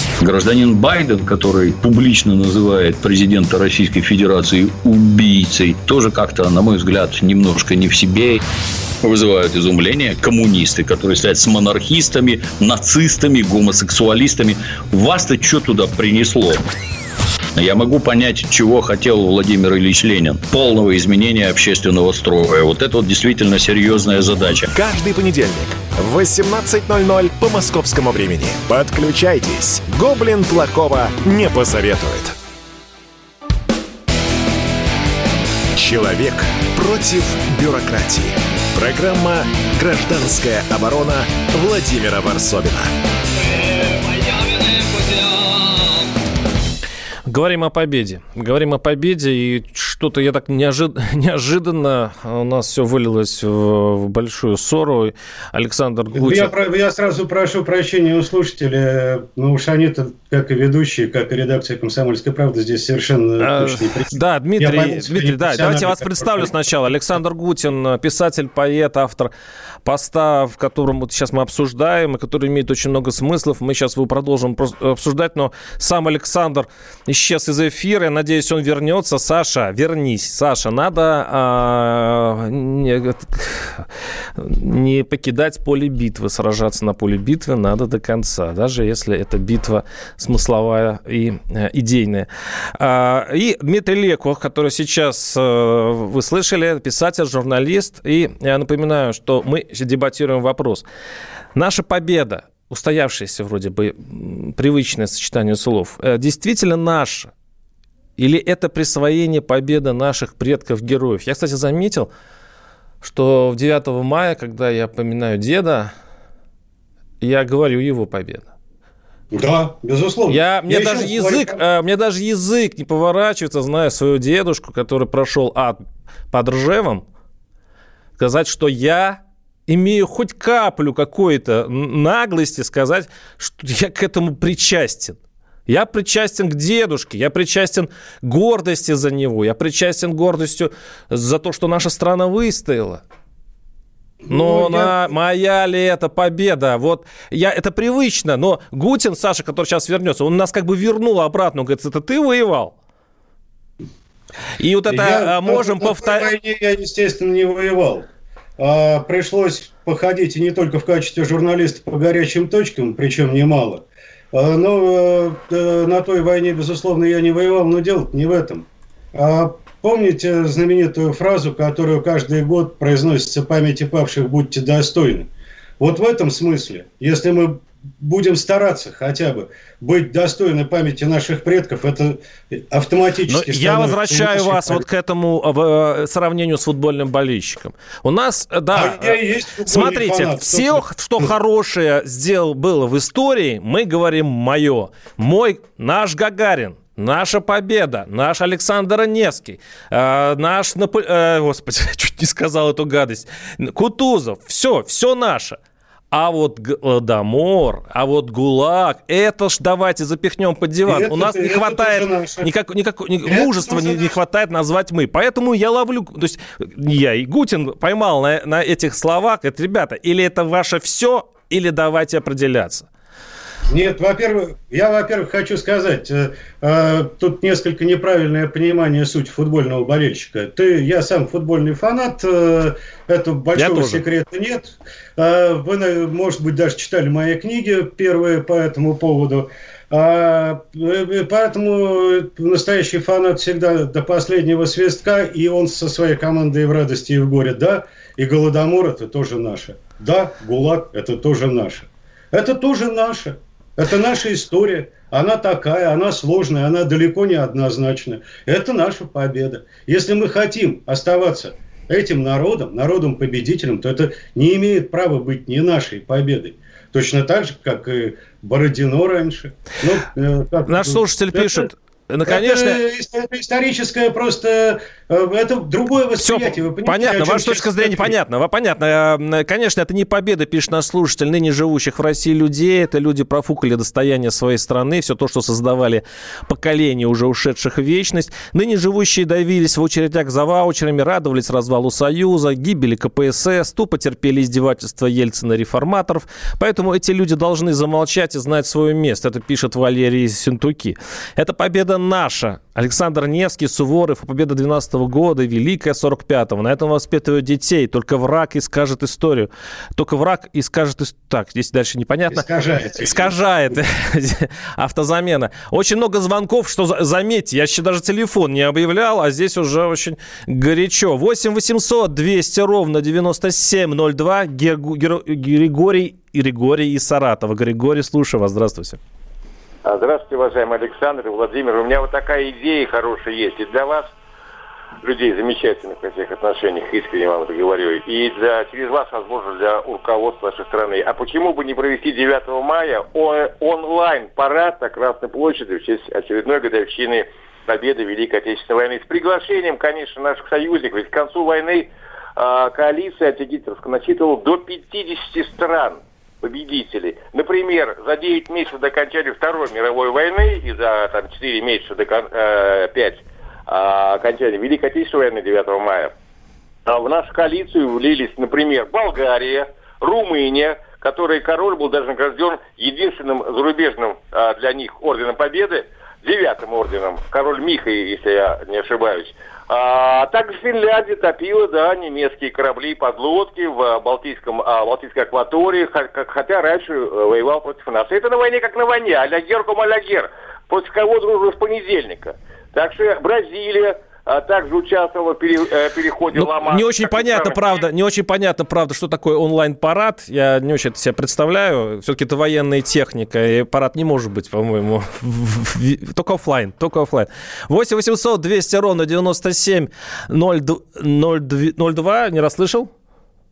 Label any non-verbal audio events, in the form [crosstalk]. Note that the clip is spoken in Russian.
Гражданин Байден, который публично называет президента Российской Федерации убийцей, тоже как-то, на мой взгляд, немножко не в себе вызывают изумление коммунисты, которые стоят с монархистами, нацистами, гомосексуалистами. Вас-то что туда принесло? Я могу понять, чего хотел Владимир Ильич Ленин. Полного изменения общественного строя. Вот это вот действительно серьезная задача. Каждый понедельник в 18.00 по московскому времени. Подключайтесь. Гоблин плохого не посоветует. Человек против бюрократии. Программа «Гражданская оборона» Владимира Варсовина. Говорим о победе. Говорим о победе, и что-то я так неожид... [laughs] неожиданно у нас все вылилось в, в большую ссору. Александр Гутин... Я, я сразу прошу прощения у слушателей. Ну уж они-то, как и ведущие, как и редакция «Комсомольской правды», здесь совершенно а, точно Да, Дмитрий, пойму, Дмитрий да, давайте я вас представлю сначала. Александр Гутин, писатель, поэт, автор поста, в котором вот сейчас мы обсуждаем, и который имеет очень много смыслов. Мы сейчас его продолжим обсуждать, но сам Александр исчез из эфира. Я надеюсь, он вернется. Саша, вернись. Саша, надо а, не, не покидать поле битвы, сражаться на поле битвы надо до конца, даже если это битва смысловая и э, идейная. А, и Дмитрий Леков, который сейчас, э, вы слышали, писатель, журналист. И я напоминаю, что мы дебатируем вопрос. Наша победа, устоявшееся вроде бы привычное сочетание слов, э, действительно наша? Или это присвоение победы наших предков-героев? Я, кстати, заметил, что в 9 мая, когда я поминаю деда, я говорю его победа. Да, безусловно. Я, мне, я даже язык, говорю... э, мне даже язык не поворачивается, зная свою дедушку, который прошел ад под Ржевом, сказать, что я имею хоть каплю какой-то наглости сказать, что я к этому причастен. Я причастен к дедушке, я причастен гордости за него, я причастен гордостью за то, что наша страна выстояла. Но ну, на, я... моя ли это победа? Вот я, это привычно, но Гутин, Саша, который сейчас вернется, он нас как бы вернул обратно, он говорит, это ты воевал? И вот это я, можем повторять... я, естественно, не воевал. А, пришлось походить и не только в качестве журналиста по горячим точкам, причем немало, А, но э, на той войне, безусловно, я не воевал, но дело не в этом. А помните знаменитую фразу, которую каждый год произносится памяти павших «Будьте достойны». Вот в этом смысле, если мы будем стараться хотя бы быть достойны памяти наших предков, это автоматически... Но я возвращаю вас вот к этому в, э, сравнению с футбольным болельщиком. У нас, э, да, а смотрите, фанат, все, что, хорошее сделал, было в истории, мы говорим «мое». Мой, наш Гагарин, Наша победа, наш Александр Невский, э, наш, Нап... э, господи, [laughs] чуть не сказал эту гадость, Кутузов, все, все наше. А вот Гладомор, а вот ГУЛАГ, это ж давайте запихнем под диван. Это, У нас не хватает, никак, никак, ни, мужества не, не хватает назвать мы. Поэтому я ловлю, то есть я и Гутин поймал на, на этих словах, это, ребята, или это ваше все, или давайте определяться. Нет, во-первых, я, во-первых, хочу сказать, э, э, тут несколько неправильное понимание сути футбольного болельщика. Ты, я сам футбольный фанат, э, этого большого секрета нет. Э, вы, может быть, даже читали мои книги первые по этому поводу. А, э, поэтому настоящий фанат всегда до последнего свистка, и он со своей командой в радости и в горе, да, и Голодомор это тоже наше. Да, ГУЛАГ это тоже наше. Это тоже наше. Это наша история. Она такая, она сложная, она далеко не однозначная. Это наша победа. Если мы хотим оставаться этим народом, народом-победителем, то это не имеет права быть не нашей победой. Точно так же, как и Бородино раньше. Ну, э, как, Наш слушатель это, пишет, ну, конечно... Это, это историческое просто... Э, это другое восприятие. Все, вы понятно, ваша точка зрения понятна. Понятно. Э, конечно, это не победа, пишет наш слушатель, ныне живущих в России людей. Это люди профукали достояние своей страны. Все то, что создавали поколения, уже ушедших в вечность. Ныне живущие давились в очередях за ваучерами, радовались развалу Союза, гибели КПСС, тупо терпели издевательства Ельцина реформаторов. Поэтому эти люди должны замолчать и знать свое место. Это пишет Валерий Синтуки. Это победа наша. Александр Невский, Суворов, победа 12 -го года, Великая 45-го. На этом воспитывают детей. Только враг и скажет историю. Только враг и скажет... Так, здесь дальше непонятно. Искажает. Искажает. [laughs] Автозамена. Очень много звонков, что, заметьте, я еще даже телефон не объявлял, а здесь уже очень горячо. 8 800 200 ровно 9702. Григорий Григорий из Саратова. Григорий, слушаю вас. Здравствуйте. А, здравствуйте, уважаемый Александр и Владимир. У меня вот такая идея хорошая есть. И для вас, людей замечательных во всех отношениях, искренне вам это говорю, и для, через вас, возможно, для руководства нашей страны. А почему бы не провести 9 мая онлайн-парад на Красной площади в честь очередной годовщины победы Великой Отечественной войны с приглашением, конечно, наших союзников. Ведь к концу войны э, коалиция антигитлеровская насчитывала до 50 стран победителей. Например, за 9 месяцев до окончания Второй мировой войны и за там, 4 месяца до э, 5 э, окончания Великой Отечественной войны 9 мая а в нашу коалицию влились, например, Болгария, Румыния, который король был даже награжден единственным зарубежным а, для них орденом Победы, девятым орденом, король Миха, если я не ошибаюсь. А также Финляндия топила, да, немецкие корабли подлодки в Балтийском, а, Балтийской акватории, хотя раньше э, воевал против нас. Это на войне как на войне, а-ля ком а Против кого дружба с понедельника. Так что Бразилия, а также участвовала в пере, э, переходе ну, Ла-Манш. Не очень понятно, самое... правда, не очень понятно, правда, что такое онлайн-парад. Я не очень это себе представляю. Все-таки это военная техника, и парад не может быть, по-моему, [laughs] только офлайн, только офлайн. 8 800 200 ровно 97 02, не расслышал?